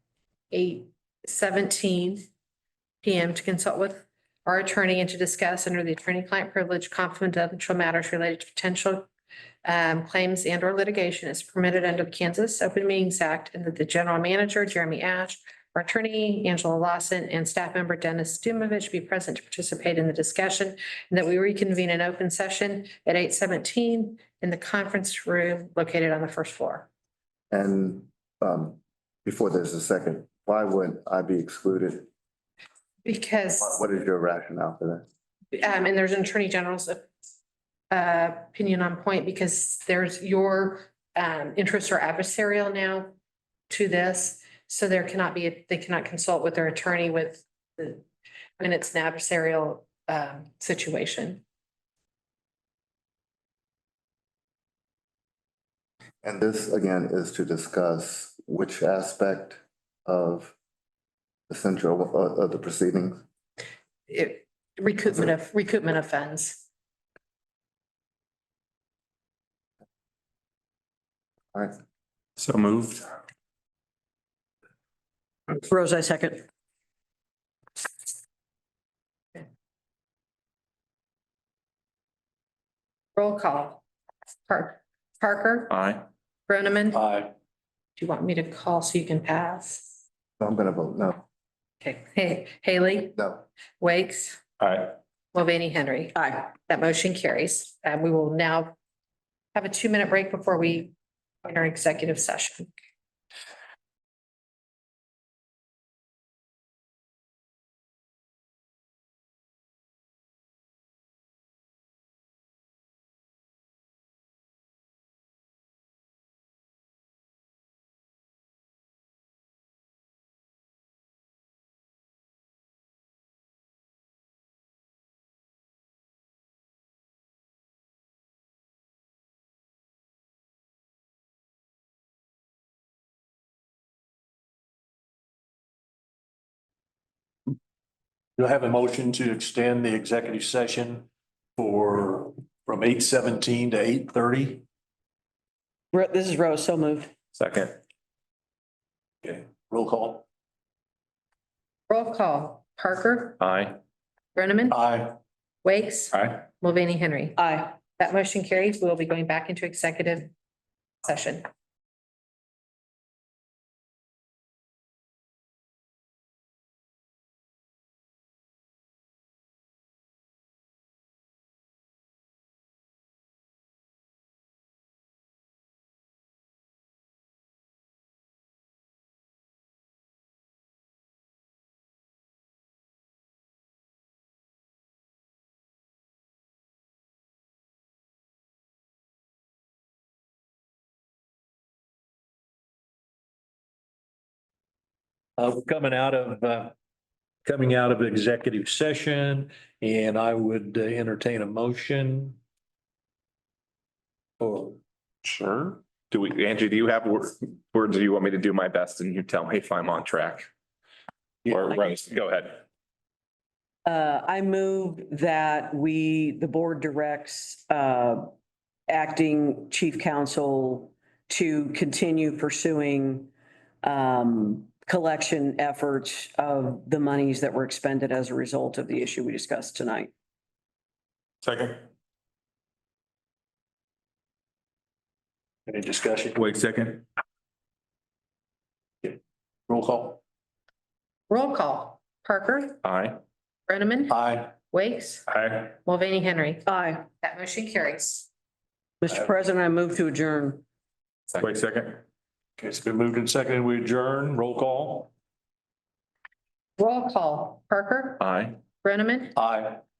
eight seventeen PM to consult with our attorney and to discuss under the attorney-client privilege confidential matters related to potential um, claims and or litigation is permitted under the Kansas Open Meetings Act and that the general manager, Jeremy Ash, our attorney, Angela Lawson, and staff member Dennis Dumovich be present to participate in the discussion and that we reconvene in open session at eight seventeen in the conference room located on the first floor. And um, before there's a second, why would I be excluded? Because, What- What is your rationale for that? um, and there's an attorney general's uh, opinion on point because there's your, um, interests are adversarial now to this. So there cannot be, they cannot consult with their attorney with the, and it's an adversarial, um, situation. And this again is to discuss which aspect of the central uh, of- of the proceedings. It, recoupment of, recoupment offense. All right, So moved. Rose, I second. Roll call. Par- Parker, Aye. Groneman, do Aye. you want me to call so you can pass? I'm gonna vote no, Okay, Hey, Haley, no. Wakes, Aye. Mulvaney, Henry. Aye. That motion carries. And we will now have a two-minute break before we enter executive session. Do I have a motion to extend the executive session for, from eight seventeen to eight thirty? Ro- This is Rose, so moved. Second. Okay, roll call. Roll call. Parker, Aye. Groneman, Aye. Wakes, Aye. Mulvaney, Henry. Aye. That motion carries. We will be going back into executive session. Uh, we're coming out of, uh, coming out of executive session and I would uh, entertain a motion. Or Sure. Do we, Angie, do you have wor- words? Do you want me to do my best and you tell me if I'm on track? Or Rose, go ahead. Uh, I move that we, the board directs, uh, acting chief counsel to continue pursuing, um, collection efforts of the monies that were expended as a result of the issue we discussed tonight. Second. any discussion? Wait, second. Roll call. Roll call. Parker, Aye. Groneman, Aye. Wakes, Aye. Mulvaney, Henry. Aye. That motion carries. Mr. President, I move to adjourn. Wait, second. Okay, it's been moved and seconded. We adjourn. Roll call. Roll call. Parker, Aye. Groneman, Aye.